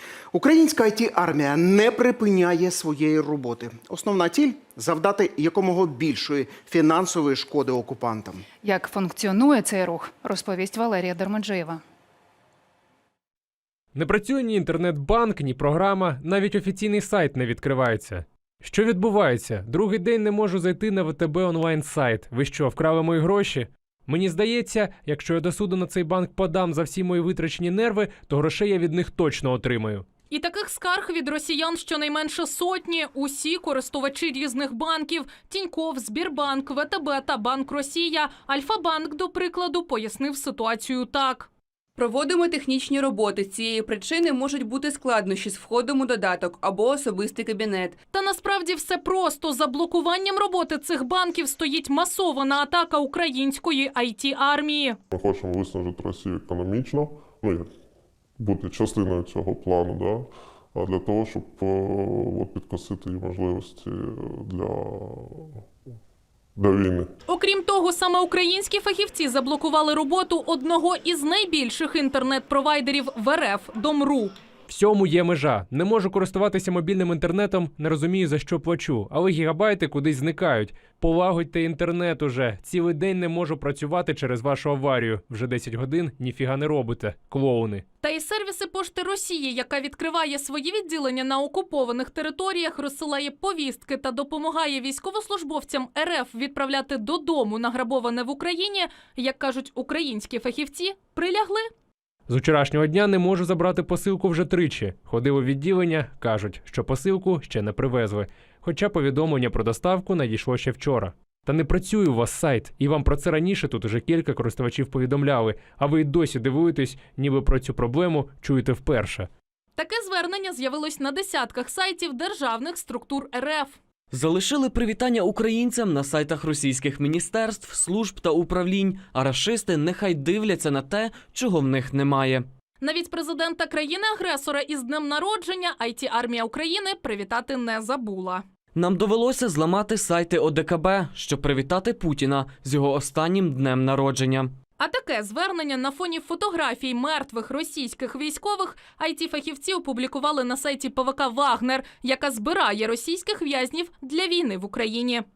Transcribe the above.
Українська it армія не припиняє своєї роботи. Основна ціль завдати якомога більшої фінансової шкоди окупантам. Як функціонує цей рух, розповість Валерія Дермаджиєва. Не працює ні інтернет-банк, ні програма, навіть офіційний сайт не відкривається. Що відбувається? Другий день не можу зайти на ВТБ онлайн сайт. Ви що, вкрали мої гроші? Мені здається, якщо я до суду на цей банк подам за всі мої витрачені нерви, то грошей я від них точно отримаю. І таких скарг від росіян щонайменше сотні. Усі користувачі різних банків: Тіньков, Збірбанк, ВТБ та Банк Росія. Альфа-банк, до прикладу, пояснив ситуацію так. Проводимо технічні роботи. З цієї причини можуть бути складнощі з входом у додаток або особистий кабінет. Та насправді все просто за блокуванням роботи цих банків стоїть масована атака української it армії. Ми хочемо виснажити Росію економічно, ну як бути частиною цього плану, да? а для того, щоб е, підкосити її можливості для, для війни. Окрім того, саме українські фахівці заблокували роботу одного із найбільших інтернет-провайдерів в РФ – Дом.ру. Всьому є межа. Не можу користуватися мобільним інтернетом, не розумію за що плачу, але гігабайти кудись зникають. Полагодьте інтернет уже. Цілий день не можу працювати через вашу аварію. Вже 10 годин ніфіга не робите, клоуни. Та й сервіси пошти Росії, яка відкриває свої відділення на окупованих територіях, розсилає повістки та допомагає військовослужбовцям РФ відправляти додому награбоване в Україні, як кажуть українські фахівці, прилягли. З вчорашнього дня не можу забрати посилку вже тричі. Ходив у відділення, кажуть, що посилку ще не привезли. Хоча повідомлення про доставку надійшло ще вчора. Та не працює у вас сайт, і вам про це раніше тут уже кілька користувачів повідомляли, а ви й досі дивуєтесь, ніби про цю проблему чуєте вперше. Таке звернення з'явилось на десятках сайтів державних структур РФ. Залишили привітання українцям на сайтах російських міністерств, служб та управлінь, а рашисти нехай дивляться на те, чого в них немає. Навіть президента країни-агресора із днем народження it армія України привітати не забула. Нам довелося зламати сайти ОДКБ, щоб привітати Путіна з його останнім днем народження. А таке звернення на фоні фотографій мертвих російських військових it фахівці опублікували на сайті ПВК Вагнер, яка збирає російських в'язнів для війни в Україні.